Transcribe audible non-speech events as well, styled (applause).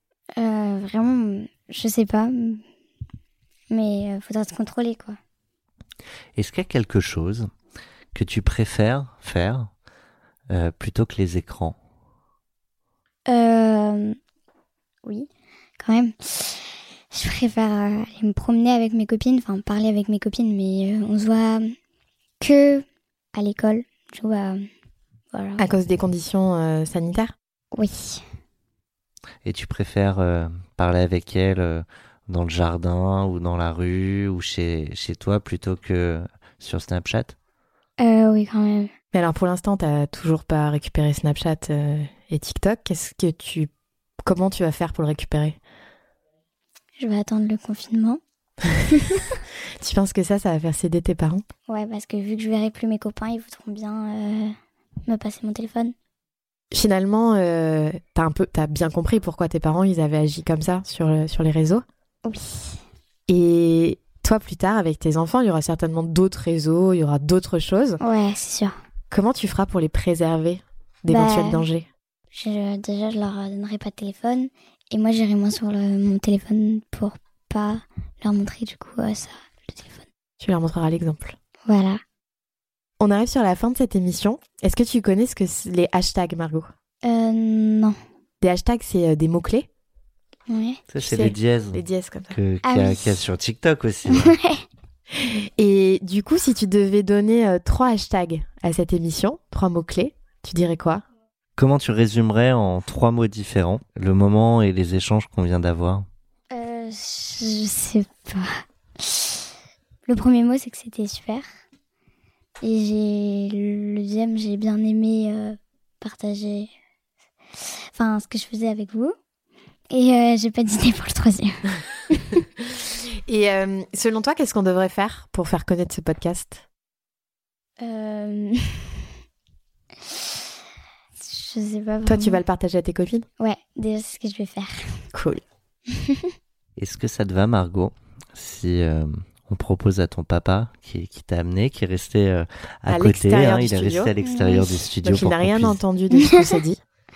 Euh, vraiment, je sais pas, mais euh, faudra se contrôler quoi. Est-ce qu'il y a quelque chose que tu préfères faire euh, plutôt que les écrans Euh, oui, quand même. Je préfère euh, aller me promener avec mes copines, enfin parler avec mes copines, mais euh, on se voit que à l'école. Je vois, euh, voilà. À cause des conditions euh, sanitaires Oui. Et tu préfères euh, parler avec elle euh, dans le jardin ou dans la rue ou chez, chez toi plutôt que sur Snapchat Euh, oui, quand même. Mais alors pour l'instant, t'as toujours pas récupéré Snapchat euh, et TikTok. Qu'est-ce que tu, comment tu vas faire pour le récupérer Je vais attendre le confinement. Tu penses que ça, ça va faire céder tes parents Ouais, parce que vu que je verrai plus mes copains, ils voudront bien euh, me passer mon téléphone. Finalement, euh, t'as un peu, t'as bien compris pourquoi tes parents ils avaient agi comme ça sur le- sur les réseaux. Oui. Et toi, plus tard, avec tes enfants, il y aura certainement d'autres réseaux, il y aura d'autres choses. Ouais, c'est sûr. Comment tu feras pour les préserver d'éventuels d'éventuels dangers Je, déjà, je leur donnerai pas de téléphone. Et moi, j'irai moins sur le- mon téléphone pour pas leur montrer du coup euh, ça. Tu leur montreras l'exemple. Voilà. On arrive sur la fin de cette émission. Est-ce que tu connais ce que c'est- les hashtags, Margot Euh, non. Des hashtags, c'est euh, des mots-clés. Ouais. Ça, Tu c'est sais, les dièses. les dièses comme ça. Que, qu'il Ah y a, oui. qu'il y a sur TikTok (laughs) aussi. Et du coup, si tu devais donner euh, trois hashtags à cette émission, trois mots-clés, tu dirais (laughs) quoi Comment tu résumerais en trois mots différents le moment et les échanges qu'on vient d'avoir Euh, je sais pas. Le premier mot, c'est que c'était super. Et j'ai le deuxième, j'ai bien aimé euh, partager enfin, ce que je faisais avec vous. Et euh, j'ai pas d'idée pour le troisième. Et euh, selon toi, qu'est-ce qu'on devrait faire pour faire connaître ce podcast Euh, je sais pas. Toi, tu vraiment. vas le partager à tes copines Ouais, déjà, c'est ce que je vais (laughs) faire. Cool. Est-ce que ça te va, Margot, si euh, on propose à ton papa qui, qui t'a amené, qui est resté euh, à, côté, l'extérieur hein, du il est resté studio. à l'extérieur Oui. du studio Donc, il pour n'a qu'on rien puisse- (laughs) entendu de ce qu'on s'est dit.